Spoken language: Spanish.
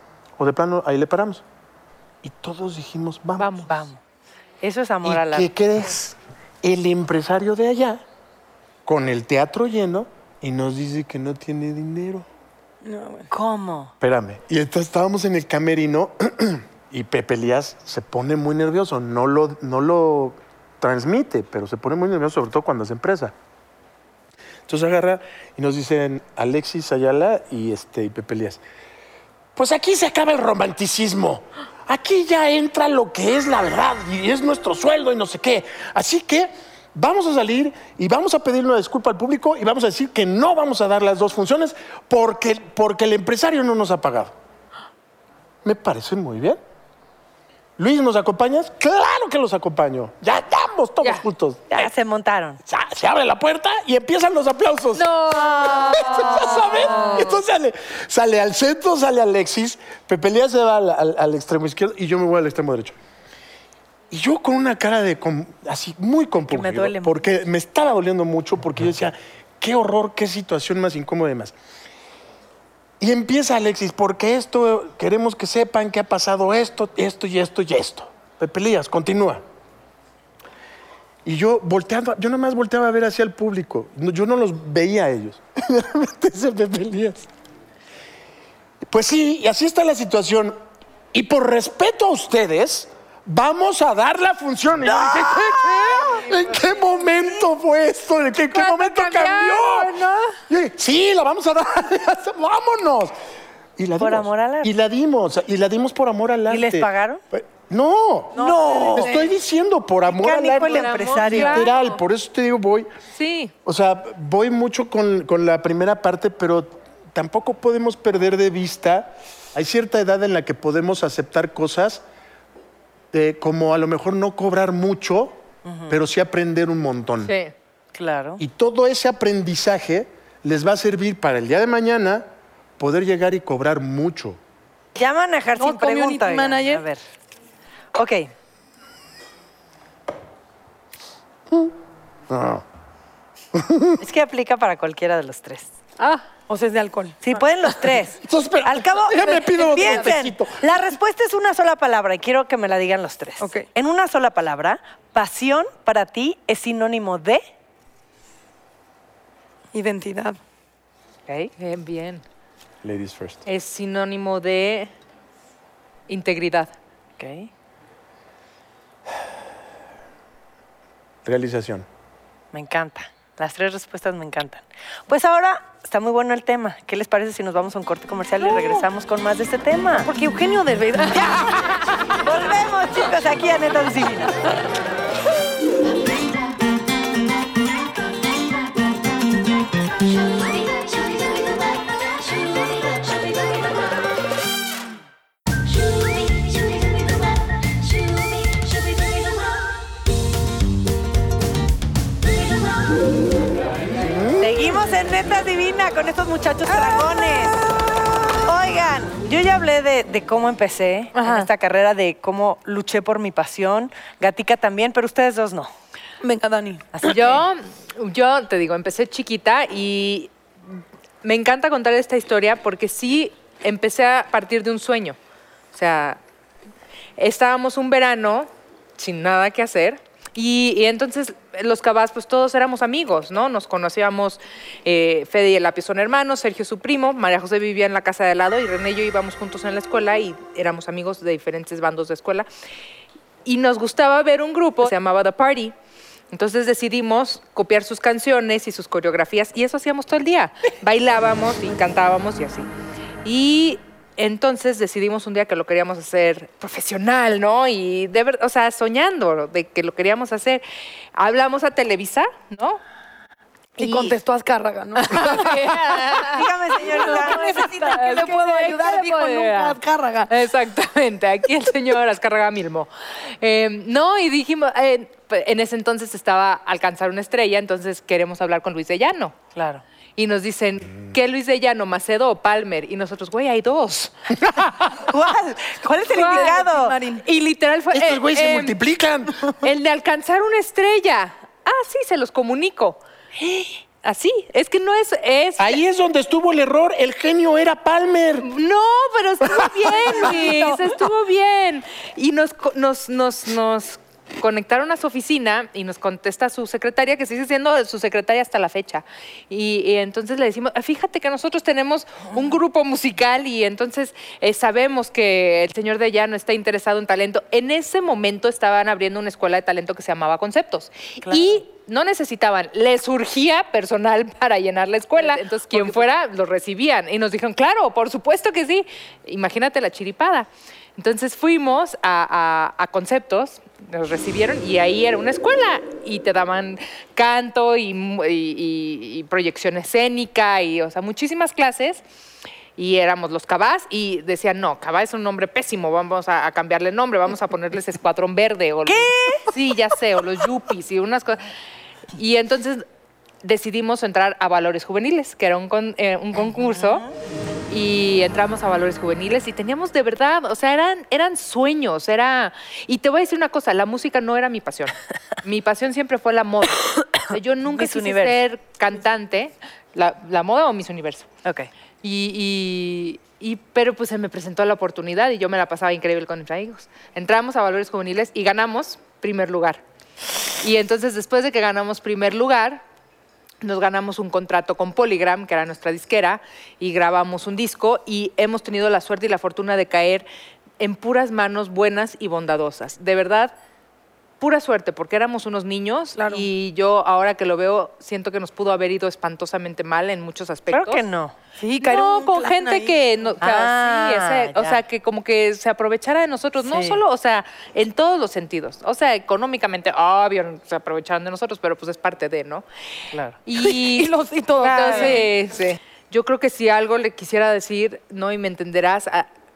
o de plano, ahí le paramos. Y todos dijimos, vamos. Vamos. Vamos. Eso es amor a ¿Y la. qué crees? El empresario de allá, con el teatro lleno, y nos dice que no tiene dinero. ¿Cómo? Espérame. Y entonces estábamos en el camerino y Pepe Elías se pone muy nervioso. No lo, no lo transmite, pero se pone muy nervioso, sobre todo cuando es empresa. Entonces agarra y nos dicen Alexis Ayala y, este, y Pepe Elías. Pues aquí se acaba el romanticismo. Aquí ya entra lo que es la verdad y es nuestro sueldo y no sé qué. Así que Vamos a salir y vamos a pedir una disculpa al público y vamos a decir que no vamos a dar las dos funciones porque, porque el empresario no nos ha pagado. Me parece muy bien. Luis, ¿nos acompañas? Claro que los acompaño. Ya vamos todos Ya. juntos. Ya se montaron. O sea, se abre la puerta y empiezan los aplausos. No. Entonces, ¿sabes? Entonces sale, sale al centro, sale Alexis, Pepe Elías se va al, al- al extremo izquierdo y yo me voy al extremo derecho. Y yo con una cara de com- así muy compungido, duele mucho. porque me estaba doliendo mucho porque yo decía, qué horror, qué situación más incómoda y más. Y empieza Alexis, porque esto queremos que sepan que ha pasado esto, esto y esto y esto. Pepe Elías, continúa. Y yo volteando, yo nomás volteaba a ver hacia el público. No, yo no los veía a ellos. Y de repente dice Pepe Elías. Pues sí, y así está la situación. Y por respeto a ustedes, vamos a dar la función. Y yo dije, ¿qué, qué? en qué momento fue esto? ¿En qué, en qué ¿Cuándo momento cambiaron, cambió? no? Y yo dije, sí, la vamos a dar. Vámonos. Y la Por dimos. amor al arte. Y la dimos. Y la dimos por amor al arte. les pagaron? Pues, No. No. Te estoy diciendo por amor al Mecánico arte. el empresario. Literal, por eso te digo, voy. Sí. O sea, voy mucho con, con la primera parte, pero tampoco podemos perder de vista. Hay cierta edad en la que podemos aceptar cosas de como a lo mejor no cobrar mucho, pero sí aprender un montón. Sí. Claro. Y todo ese aprendizaje les va a servir para el día de mañana poder llegar y cobrar mucho. Ya manejar No, sin community pregunta. oigan. manager. A ver. Ok. Mm. No. Es que aplica para cualquiera de los tres. Ah. O sea, es de alcohol. Si pueden los tres. Entonces, pero- Al cabo, déjame pido otro piensen. cafecito. La respuesta es una sola palabra y quiero que me la digan los tres. Ok. En una sola palabra, pasión para ti es sinónimo de. Identidad. Ok. Bien, bien. Ladies first. Es sinónimo de integridad. Realización. Me encanta. Las tres respuestas me encantan. Pues ahora está muy bueno el tema. ¿Qué les parece si nos vamos a un corte comercial y regresamos con más de este tema? Porque Eugenio Derbez... Volvemos, chicos, aquí a Netas Divinas. Seguimos en Netas Divina con estos muchachos Ah. dragones. Oigan, yo ya hablé de, de cómo empecé en esta carrera, de cómo luché por mi pasión. Gatica también, pero ustedes dos no. Venga, Dani. Así Yo, yo te digo, empecé chiquita y me encanta contar esta historia porque sí empecé a partir de un sueño. O sea, estábamos un verano sin nada que hacer y, y entonces los cabas, pues todos éramos amigos, ¿no? Nos conocíamos, eh, Fede y el lápiz son hermanos, Sergio su primo, María José vivía en la casa de al lado y René y yo íbamos juntos en la escuela y éramos amigos de diferentes bandos de escuela y nos gustaba ver un grupo, se llamaba The Party. Entonces decidimos copiar sus canciones y sus coreografías y eso hacíamos todo el día. Bailábamos y cantábamos y así. Y entonces decidimos un día que lo queríamos hacer profesional, ¿no? Y de verdad, o sea, soñando de que lo queríamos hacer. Hablamos a Televisa, ¿no? Y, contestó Azcárraga, ¿no? Dígame, señorita. ¿Qué le puedo ayudar? Dijo nunca Azcárraga. Exactamente, aquí el señor Azcárraga Milmo. Eh, no, y dijimos, eh, en ese entonces estaba Alcanzar una estrella, entonces queremos hablar con Luis de Llano. Claro. Y nos dicen, ¿qué Luis de Llano, Macedo o Palmer? Y nosotros, güey, hay dos. ¿Cuál? ¿Cuál es el ¿Cuál? indicado? Y literal fue... Estos eh, güeyes se eh, multiplican. El de alcanzar una estrella. Ah, sí, se los comunico. Así, es que no es... es Ahí es donde estuvo el error. El genio era Palmer. No, pero estuvo bien, Luis, estuvo bien. Y nos, co- nos, nos, nos conectaron a su oficina y nos contesta su secretaria, que sigue siendo su secretaria hasta la fecha. Y, y entonces le decimos, "Ah, fíjate que nosotros tenemos un grupo musical y entonces eh, sabemos que el señor de Llano está interesado en talento. En ese momento estaban abriendo una escuela de talento que se llamaba Conceptos. Y no necesitaban, les surgía personal para llenar la escuela. Entonces, quien fuera, los recibían. Y nos dijeron, claro, por supuesto que sí. Imagínate la chiripada. Entonces fuimos a, a- a Conceptos nos recibieron y ahí era una escuela y te daban canto y, mu- y- y- y proyección escénica y, o sea, muchísimas clases. Y éramos los Cabás y decían, no, Cabá es un nombre pésimo, vamos a, a cambiarle el nombre, vamos a ponerles Escuadrón Verde. O ¿Qué? sí, ya sé, o los Yuppies y unas cosas. Y entonces decidimos entrar a Valores Juveniles, que era un, con- eh, un concurso, y entramos a Valores Juveniles y teníamos de verdad, o sea, eran, eran sueños, era... Y te voy a decir una cosa, la música no era mi pasión. Mi pasión siempre fue la moda. O sea, Yo nunca Miss quise Universo. ser cantante, la, la moda o Miss Universo. Ok. Y, y- y- pero pues se me presentó la oportunidad y yo me la pasaba increíble con mis amigos. Entramos a Valores Juveniles y ganamos primer lugar. Y entonces después de que ganamos primer lugar, nos ganamos un contrato con Polygram, que era nuestra disquera, y grabamos un disco y hemos tenido la suerte y la fortuna de caer en puras manos buenas y bondadosas. De verdad, pura suerte, porque éramos unos niños Claro. y yo ahora que lo veo siento que nos pudo haber ido espantosamente mal en muchos aspectos. Claro que no. Sí, No, con gente que, no, que- Ah, sí, ese- o ya. sea, que como que se aprovechara de nosotros, no Sí. solo, o sea, en todos los sentidos, o sea, económicamente, obvio, se aprovecharon de nosotros, pero pues es parte de, ¿no? Claro. Y, los y todo. Entonces, yo creo que si algo le quisiera decir, no, y me entenderás, a-